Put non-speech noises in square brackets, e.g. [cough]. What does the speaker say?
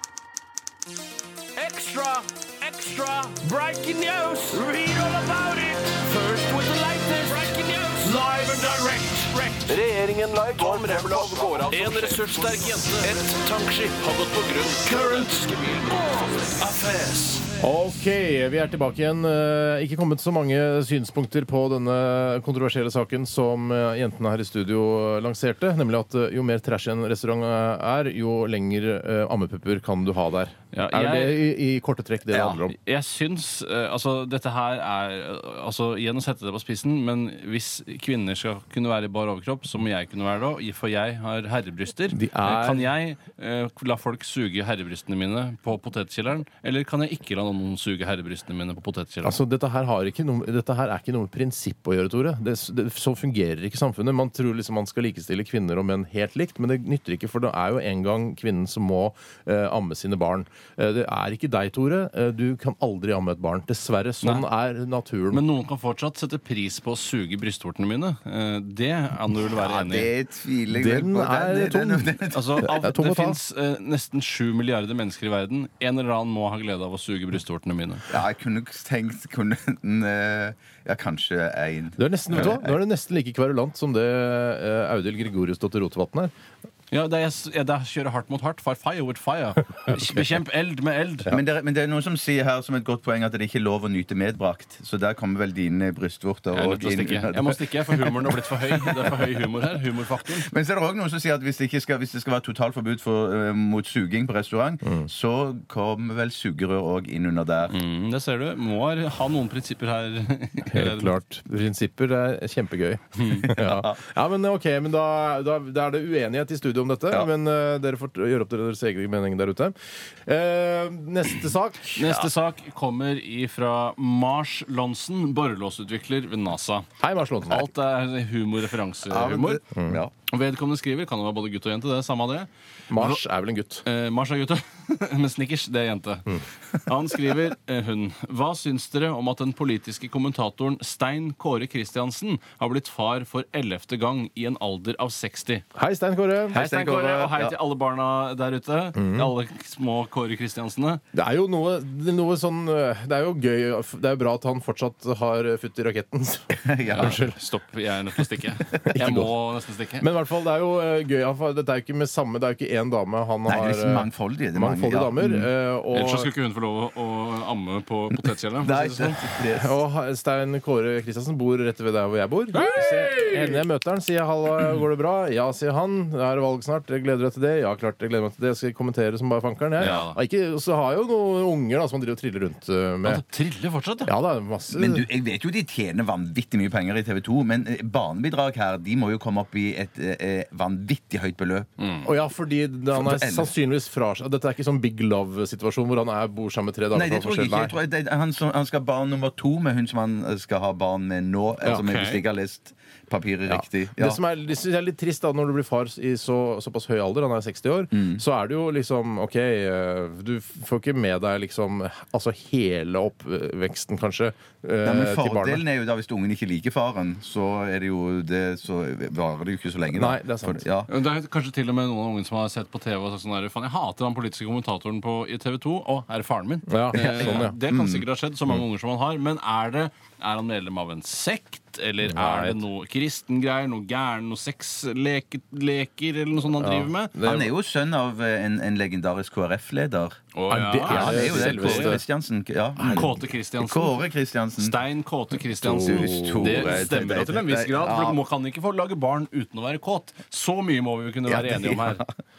Extra, extra, breaking news. Read all about it. First with the latest breaking news. Live and direct Regjeringen live Tom Remlov går av En ressurssterk jente Et tankskip har gått på grunn Current Affairs OK, vi er tilbake igjen. Eh, Ikke kommet så mange synspunkter på denne kontroversielle saken som eh, jentene her i studio eh, lanserte, nemlig at eh, jo mer trash en restaurant eh, er, jo lengre eh, ammepupper kan du ha der. Ja, er jeg- det i, i korte trekk det det handler om? Jeg syns eh, Altså, dette her er eh, Altså, igjen å sette det på spissen, men hvis kvinner skal kunne være i bar overkropp, så må jeg kunne være det òg, for jeg har herrebryster. De er- Eh, Kan jeg eh, la folk suge herrebrystene mine på potetkjelleren, eller kan jeg ikke la noen suge herrebrystene mine på potetkjelleren? Altså, dette, her har ikke noe, dette her er ikke noe prinsipp å gjøre, Tore. Det, det, så fungerer ikke samfunnet. Man tror liksom man skal likestille kvinner og menn helt likt, men det nytter ikke, for det er jo en gang kvinnen som må eh, amme sine barn. Eh, det er ikke deg, Tore. Eh, du kan aldri amme et barn. Dessverre. Sånn er naturen. Men noen kan fortsatt sette pris på å suge brystvortene mine. Eh, Det kan du vel være enig i? Det tviler jeg Den vel på. er den- tung. den- den- Altså, [laughs] Det er av, det tom å ta. fins nesten sju milliarder mennesker i verden. En eller annen må ha glede av å suge brystvortene mine. Ja, jeg kunne tenkt kunne, den, eh, Ja, kanskje én. Du er nesten, vet du hva? Nå er du nesten like kverulant som det eh, Audhild Gregoriusdotter Rotevatn er. Ja, det er, ja, det er kjøre hardt mot hardt. Fire fire with [laughs] fire. Bekjemp eld med eld. Men det, er- men det er noen som sier her som et godt poeng at det ikke er lov å nyte medbrakt. Så der kommer vel dine brystvorter. Jeg er og nødt til å din- stikke. Jeg må stikke, for humoren har blitt for høy. Det er for høy humor her. Humorfaktoren. Men så er det også noen som sier at hvis det, ikke skal, hvis det skal være totalforbud for, eh, mot suging på restaurant, Mm. så kommer vel sugerør òg inn under [laughs] der. Mm, det ser du. Må ha noen prinsipper her. Helt klart. Prinsipper er [laughs] kjempegøy. Ja, ja men ok, men da, da, da er det uenighet i studio om dette. Men eh, dere får gjøre opp deres egen mening der ute. Eh, neste sak. [laughs] Neste sak kommer ifra Mars Lonsen, borrelåsutvikler ved NASA. Hei, Mars Lonsen. Alt er humor, referansehumor. Mm. Ja. Vedkommende skriver, kan jo være både gutt og jente, det er samme av det. Mars er vel en gutt. Eh, Mars er [laughs] gutte, men Snickers det er jente. Han skriver eh, hun. Hva syns dere om at den politiske kommentatoren Stein Kåre Kristiansen har blitt far for ellevte gang i en alder av 60? Hei, Stein Kåre. Hei, Stein Kåre, og hei Ja. til alle barna der ute. Alle små Kåre Kristiansene. Det er jo noe, det er noe sånn eh, Det er jo gøy Det er jo bra at han fortsatt har eh, futt i raketten. Ja. Unnskyld. Stopp, jeg er nødt til å stikke. Jeg må nesten stikke. [laughs] Men i hvert fall, det er jo eh, gøy. han får- Dette er jo ikke med samme Det er jo ikke én dame han Nei, har det er liksom eh, mangfoldig. Det er mange, Mangfoldige ja. damer. Mm. eh, Ellers så Og skulle ikke hun få lov å å amme på potetkjellet. Nei, sånn, det, sånn. det, Og ha- Stein Kåre Kristiansen bor rett ved der hvor jeg bor. Så Hender jeg møter han, sier jeg 'halla, går det bra'? Ja, sier han. Det er valg snart, jeg gleder deg til det? Ja, klart jeg gleder meg til det. Jeg skal kommentere som bare fankeren, jeg. Ja. Ja, ikke- Og så har jeg jo noen unger da, som han driver og triller rundt eh, med. Triller fortsatt, ja. Ja, det er masse Men du, jeg vet jo de tjener vanvittig mye penger i TV 2, men eh, barnebidrag her de må jo komme opp i et eh, eh, vanvittig høyt beløp. Og ja, fordi han er sannsynligvis fra seg Dette er ikke sånn Big Love-situasjon hvor han er, bor sammen med tre damer Nei, det fra tror jeg ikke. forskjellige- Jeg tror det, er han, som, han skal ha barn nummer to med hun som han eh, skal ha barn med nå. Ja, altså, men ok. Hvis jeg ikke har lest papiret Ja. riktig. Ja. Det som er, det synes jeg er litt trist da når du blir far i så, såpass høy alder, han er 60 år, Mm. så er det jo liksom OK, eh, du får ikke med deg liksom altså hele oppveksten, kanskje, eh, Nei, men til Fordelen barnet. er jo da hvis ungen ikke liker faren, så, er det jo det, så varer det jo ikke så lenge. Da. Nei, det er sant. For- ja. Det er kanskje til og med noen av ungene som har sett på TV og sagt sånn der, Faen, jeg hater han politiske kommentatoren på, i TV 2. Å, er det faren min? Ja, Eh, sånn, ja. Det kan Mm. sikkert ha skjedd, så mange unger som han har. Men er det er han medlem av en sekt, eller er det noe kristengreier, noe gæren, noe sexleker eller noe sånt han driver med? Han er jo sønn av eh, en, en legendarisk KrF-leder. Å, Er det- Ja, han er jo det. Selveste. Kåre Kristiansen. Ja. Kåte Kristiansen. Kåre Kristiansen. Stein Kåte Kristiansen. Tore, Det stemmer da til en viss det- grad. For ja. man kan ikke få lage barn uten å være kåt. Så mye må vi jo kunne Ja, være det- enige om [laughs] her.